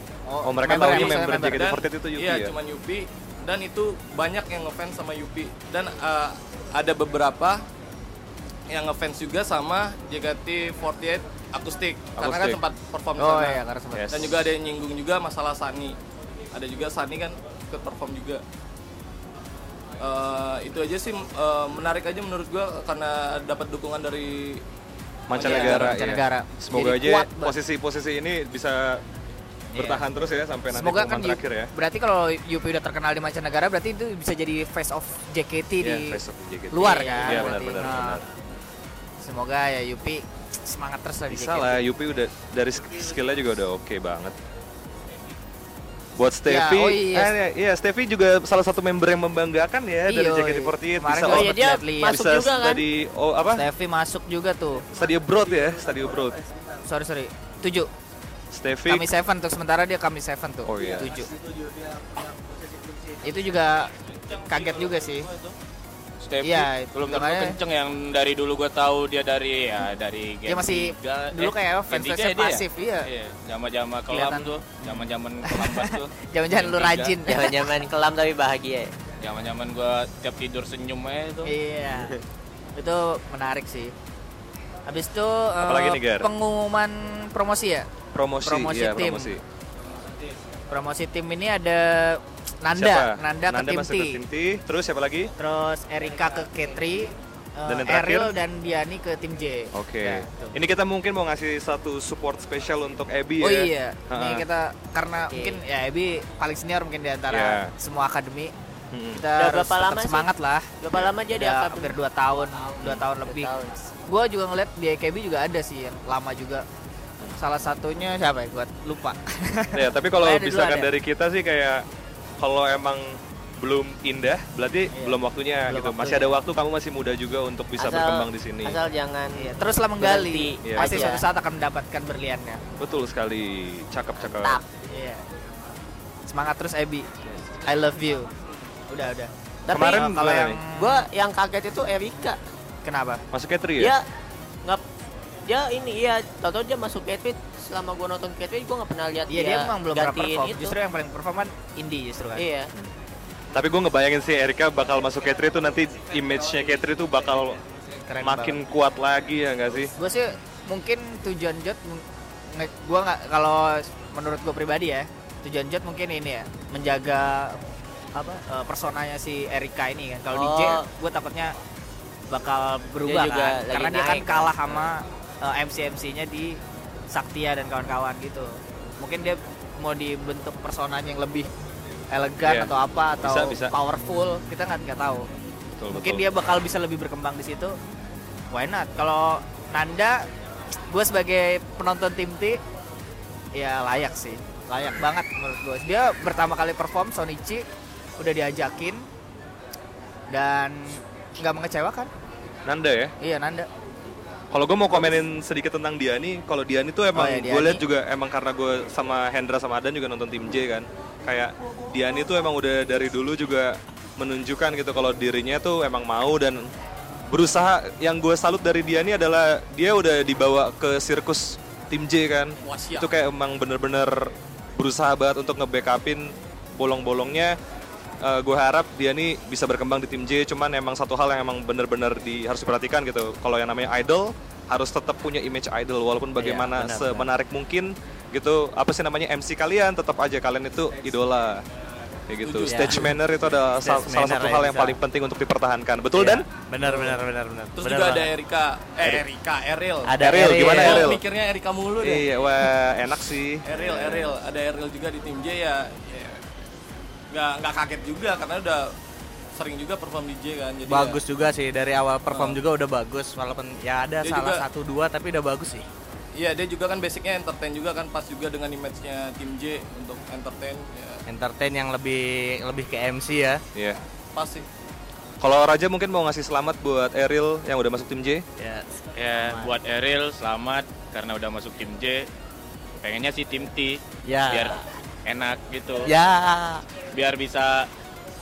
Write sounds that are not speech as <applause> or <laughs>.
Oh, mereka member tahunya ya, member maksudnya JKT48 itu Yupi iya, ya? cuman Yupi dan itu banyak yang ngefans sama Yupi dan eh, ada beberapa yang ngefans juga sama JKT48 akustik, karena kan Akustik. sempat perform di Oh sana. iya, karena sempat. Yes. Dan juga ada yang nyinggung juga masalah Sani. Ada juga Sani kan ikut perform juga. Eh, itu aja sih eh, menarik aja menurut gua karena dapat dukungan dari mancanegara, Iya, mancanegara. ya. Semoga Jadi aja kuat posisi-posisi ini bisa bertahan terus ya sampai nanti Semoga kan pengumuman Yu- terakhir ya. berarti kalau Yupi udah terkenal di mancanegara berarti itu bisa jadi face of JKT Iya, di face of JKT. luar kan. Iya berarti. benar-benar. Nah, Semoga ya Yupi semangat terus lah di Bisa lah, Yupi udah dari sk- skillnya juga udah oke banget. Buat Steffi, oh iya. eh, iya, iya, Steffi juga salah satu member yang membanggakan ya dari Iya, JKT48 iya. bisa Oh iya dia masuk bisa juga kan. oh apa? Steffi masuk juga tuh. Study abroad ya, study abroad. Sorry sorry. Tujuh. Steffi Kami Seven untuk sementara dia kami Seven tuh. Oh, iya. Tujuh. Itu juga kaget juga sih. Steffi Iya, belum terlalu makanya- kenceng yang dari dulu gue tahu dia dari ya dari Dia Gen masih 3, dulu kayak Gen fans 3 fansnya ya dia? pasif, iya. Iya, zaman-zaman kelam Kelihatan. tuh, zaman-zaman <laughs> kelam banget tuh. Jangan-jangan lu Gen 3. rajin. Jangan-jangan kelam tapi bahagia. ya. Zaman-zaman gue tiap tidur senyum aja tuh. Iya. itu menarik sih. Habis itu eh, nih, Gar? pengumuman promosi ya. promosi, promosi iya, tim. promosi. Promosi tim ini ada Nanda, Siapa? Nanda, ke tim masuk T. ke tim T. Terus siapa lagi? Terus Erika ke K3, eh, Dan yang terakhir? Eril dan Diani ke tim J. Oke. Ya, tuh. Ini kita mungkin mau ngasih satu support spesial untuk Abby Oh ya. iya, ini Ha-ha. kita karena Oke. mungkin ya Ebi paling senior mungkin di antara Iya. semua akademi. Mm-mm. Kita Udah harus berapa tetap lama sih? semangat lah. Berapa lama jadi Udah akademi? hampir 2 tahun, 2 tahun lebih. tahun. Gue juga ngeliat di AKB juga ada sih yang lama juga. Salah satunya siapa ya? Gue lupa. Ya, tapi kalau misalkan ada. dari kita sih kayak kalau emang belum indah, berarti Iya. belum waktunya Belum gitu. Masih waktunya. ada waktu, kamu masih muda juga untuk bisa Asal- berkembang di sini. Asal jangan Iya, teruslah menggali. Berhenti Iya, Pasti aja. suatu saat akan mendapatkan berliannya. Betul sekali, cakep-cakep. Iya. Semangat terus Ebi. I love you. Udah, udah. Tapi Kemarin kalau yang nih? gua yang kaget itu Erika. kenapa? Masuk Katri ya? Dia nggak dia ini iya tau dia masuk Catwit selama gua nonton Catwit gua nggak pernah lihat Iya, dia emang belum pernah perform. itu. Justru yang paling perform kan indie justru kan. Iya. Tapi gue ngebayangin sih Erika bakal masuk Katri itu nanti image-nya Katri itu bakal Keren makin kuat lagi ya nggak sih? gue sih mungkin tujuan Jot gue nggak kalau menurut gue pribadi ya tujuan Jot mungkin ini ya menjaga apa eh, personanya si Erika ini kan kalau Oh. DJ gue takutnya bakal berubah juga kan karena dia kan naik. kalah sama MC MC-nya di Saktia dan kawan-kawan gitu mungkin dia mau dibentuk personanya yang lebih elegan Iya. atau apa atau Bisa, bisa. powerful kita nggak nggak tahu Betul, mungkin betul. dia bakal bisa lebih berkembang di situ why not kalau Nanda gue sebagai penonton tim T ya layak sih layak banget menurut gue dia pertama kali perform Sonichi udah diajakin dan nggak mengecewakan Nanda ya. iya Nanda Kalau gue mau komenin sedikit tentang Diani, kalau Diani tuh emang Oh, ya, gue lihat juga emang karena gue sama Hendra sama Adan juga nonton tim J kan, kayak Diani tuh emang udah dari dulu juga menunjukkan gitu kalau dirinya tuh emang mau dan berusaha. Yang gue salut dari Diani adalah dia udah dibawa ke sirkus tim J kan, Wah, siap. itu kayak emang bener-bener berusaha banget untuk nge-backupin bolong-bolongnya. Gue harap dia nih bisa berkembang di tim J cuman emang satu hal yang emang bener-bener di harus diperhatikan gitu kalau yang namanya idol harus tetap punya image idol walaupun bagaimana benar, semenarik mungkin gitu apa sih namanya MC kalian tetap aja kalian itu idola kayak gitu Setuju. stage manner itu adalah sal- salah satu ya, hal yang bisa. paling penting untuk dipertahankan betul Iya. dan Benar benar benar benar. Terus Benar juga ada banget. Erika, eh Erika, Eril. Ada Eril, gimana Kok Eril? mikirnya Erika mulu deh. iya wah enak sih Eril, Eril, ada Eril juga di tim J ya. Ya nggak nggak kaget juga karena udah sering juga perform di J kan. Jadi Bagus juga sih dari awal perform Oh. juga udah bagus walaupun ya ada Dia salah juga- satu dua tapi udah bagus sih. Ya, iya dia juga kan basicnya entertain juga kan pas juga dengan image-nya tim J untuk entertain ya Entertain yang lebih lebih ke MC ya. iya pas sih. kalau Raja mungkin mau ngasih selamat buat Eril yang udah masuk tim J Ya. Ya buat Eril selamat karena udah masuk tim J. Pengennya sih tim T Ya. biar enak gitu. Ya. Biar bisa